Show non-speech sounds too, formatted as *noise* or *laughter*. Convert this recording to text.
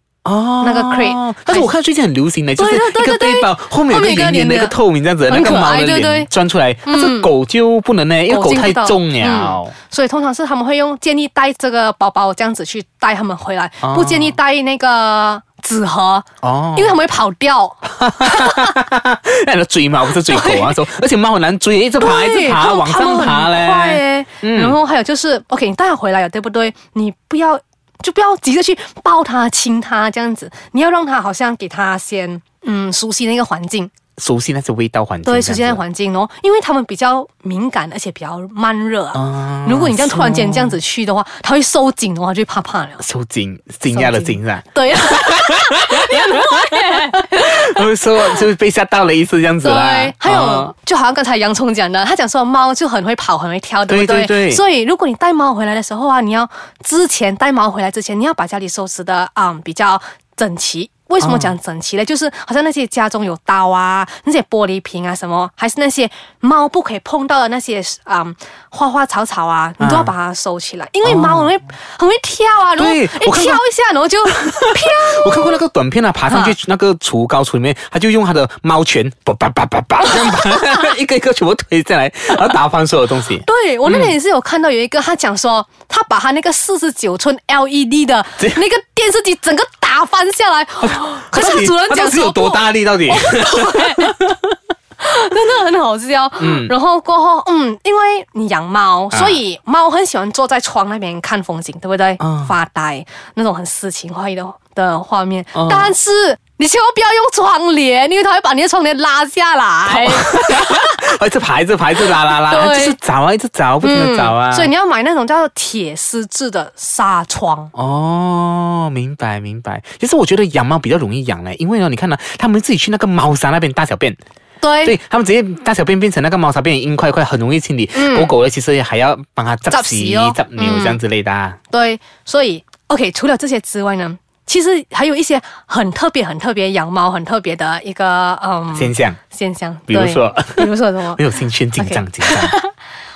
哦， *laughs* 那个 crate 但是我看最近很流行的，就是对对一个对背包后面有后面一一个个圆圆的一脸的个透明这样子，那很个可猫爱的对对脸钻出来，但是嗯狗就不能呢，因为狗进太不到重了嗯。所以通常是他们会用建议带这个包包这样子去带他们回来，哦不建议带那个纸盒，哦因为它们会跑掉。 *laughs* 那你要追猫不是追狗啊？说，而且猫很难追，一直爬，一对，直它爬，们往它们上很爬快嘞。嗯耶然后还有就是，OK，你带它回来了，对不对？你不要就不要急着去抱它、亲它这样子，你要让它好像给它先嗯熟悉那个环境，熟悉那些味道环境，对，熟悉这那样个子环境哦，因为它们比较敏感，而且比较慢热啊。啊如果你这样突然间是这样子去的话，它会收紧的话，就会怕怕 *laughs* 了。受惊惊讶的惊是吧？对啊，我说 *laughs* 就是被吓到了一次这样子啦对。，还有、哦就好像刚才洋葱讲的，他讲说猫就很会跑，很会跳，对不对？对对对所以如果你带猫回来的时候啊，你要之前带猫回来之前，你要把家里收拾的啊、嗯比较整齐。为什么哦讲整齐呢？就是好像那些家中有刀啊，那些玻璃瓶啊什么，还是那些猫不可以碰到的那些啊、嗯花花草草啊，你都要把它收起来，因为猫很会、很会跳啊，然后哦对一我看跳一下，然后就 *laughs* 飘。我看过那个短片啊，爬上去那个厨高处里面，他就用他的猫拳，叭叭叭叭 *laughs* 叭，这样把 *laughs* 一个一个全部推下来，然后打翻所有东西。对我那天也是有看到有一个，他讲说他把他那个四十九寸 LED 的这那个电视机整个打翻下来，哦可是到他底主人他讲到底说有多大力？到底？ *laughs* 不真的很好笑。嗯，然后过后，嗯，因为你养猫，啊所以猫很喜欢坐在窗那边看风景，对不对？啊发呆那种很诗情画意的的画面，啊但是。你千万不要用窗帘，因为它会把你的窗帘拉下来。 *laughs* 哦一直爬，一直爬，一直拉拉拉，对就是找啊，一直找，不停 *laughs* 的找啊。嗯所以你要买那种叫做铁丝质的纱窗。哦，明白明白。其实我觉得养猫比较容易养嘞，因为呢，你看呢、他们自己去那个猫砂那边大小便，对，对他们直接大小便变成那个猫砂变成硬块块，很容易清理。狗狗呢，其实还要帮它执 잡 屎屎、嗯哦 잡牛这样之类的、啊。对，所以 OK，除了这些之外呢，其实还有一些很特别、很特别养猫很特别的一个嗯现象，现象，比如对说，比如说什 *laughs* 么没，有兴趣，紧张紧张